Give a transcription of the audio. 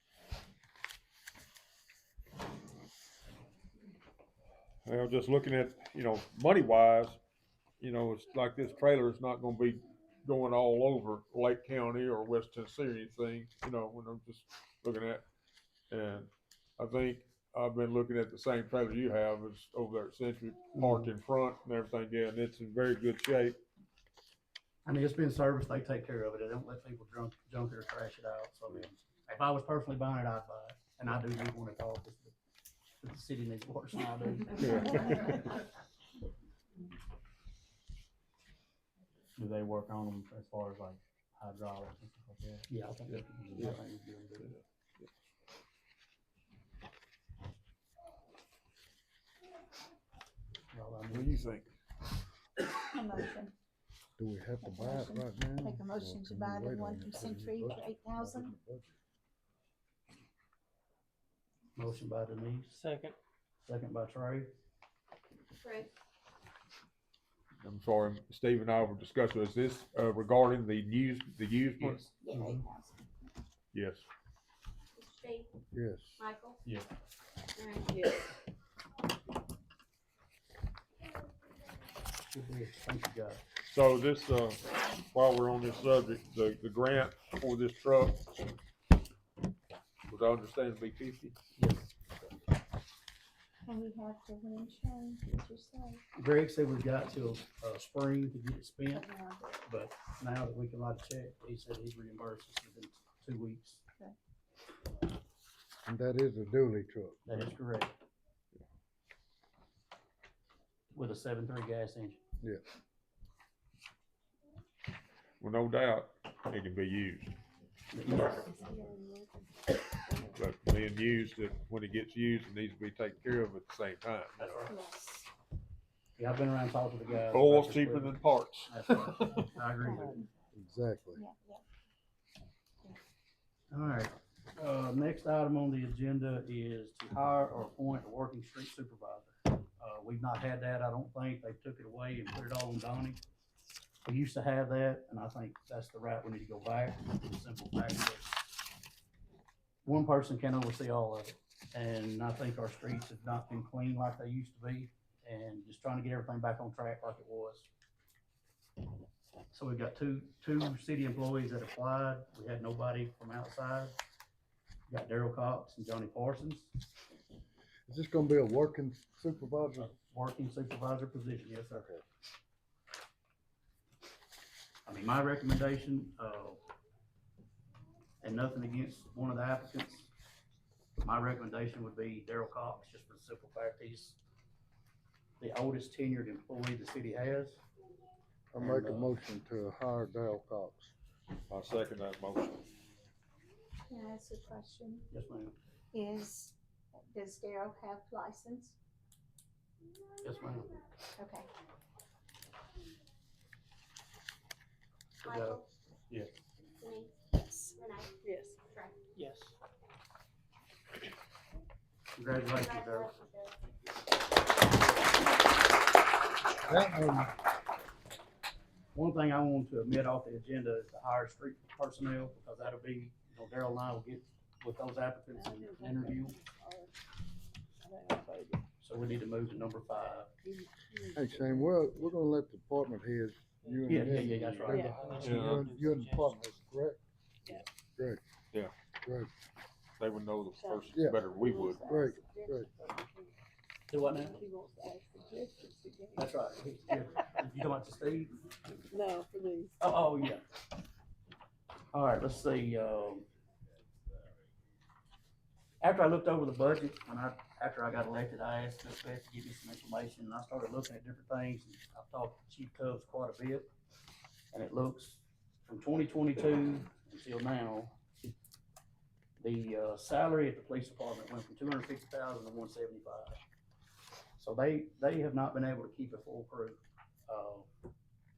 Well, just looking at, you know, money wise, you know, it's like this trailer is not gonna be going all over Lake County or West Tennessee or anything, you know, when I'm just looking at. And I think I've been looking at the same trailer you have, it's over there at Century, parked in front and everything, yeah, and it's in very good shape. I mean, it's been serviced, they take care of it, they don't let people junk, junk it or trash it out, so I mean, if I was personally buying it, I'd buy it, and I do need one at all, because the, the city needs water, so I do. Do they work on them as far as like hydraulics and stuff like that? Yeah, I think, that- Yeah. I think it's doing good. Well, I What mean, do you think? A motion, Do we have to buy it right now? make a motion to buy the one from Century for eight thousand. motion by Denise, Second. second by Trey, Correct. I'm sorry, Steve and I were discussing, is this uh, regarding the used, the used one? Yeah, eight thousand. Yes. Steve, Yes. Michael? Yeah. Alright. Yes. good deal, thank you guys. So this, uh, while we're on this subject, the, the grant for this truck was I understand to be fifty? And we have to win insurance, did you say? Greg said we've got till, uh, spring to get it spent, No, but but- now that we can write a check, he said he'd reimburse us within two weeks. And that is a dually truck. That is correct. With a seven three gas engine. Well, no doubt, it can be used, but being used, that when it gets used, it needs to be taken care of at the same time. That's right. Yes. Yeah, I've been around talking to the guys. Oil's about this cheaper equipment. than parts. That's right. I agree with you. Exactly. Yeah, yeah. All right, uh, next item on the agenda is to hire or appoint a working street supervisor. Uh, we've not had that, I don't think, they took it away and put it all on Donnie. We used to have that, and I think that's the route we need to go back, for the simple fact that one person can oversee all of it, and I think our streets have not been clean like they used to be, and just trying to get everything back on track like it was. So we've got two, two city employees that applied, we had nobody from outside. We Got Daryl Cox and Johnny Parsons, Is this gonna be a working supervisor? working supervisor position, yes, sir. I mean, my recommendation, uh, and nothing against one of the applicants, my recommendation would be Daryl Cox, just for the simple fact he's the oldest tenured employee the city has. I make And, a uh, motion to hire Dale Cox. I second that motion. Can I ask a question? Yes, ma'am. Is, does Daryl have license? Yes, ma'am. Okay. We got- Yeah. Denise, Yes. Renee, Yes. Trey. Yes. Congratulations, Daryl. That um, one, One thing I want to admit off the agenda is to hire street personnel, because that'll be, you know, Daryl and I will get with those applicants and interview. So we need to move to number five. hey Shane, we're, we're gonna let the department heads, you and Yeah, them. yeah, yeah, that's do right. the- Yeah. You're, you're the department heads, correct? Yeah. Great. Yeah. Great, They would know the person Yeah. better than we would. great, great. Do what now? That's right. You talking about to Steve? No, please. Oh, oh, yeah. All right, let's see, um. After I looked over the budget, when I, after I got elected, I asked Miss Beth to give me some information, and I started looking at different things, and I've talked to Chief Cubs quite a bit. And it looks, from twenty twenty-two until now, the, uh, salary at the police department went from two hundred fifty thousand to one seventy-five. So they, they have not been able to keep a full crew. Uh,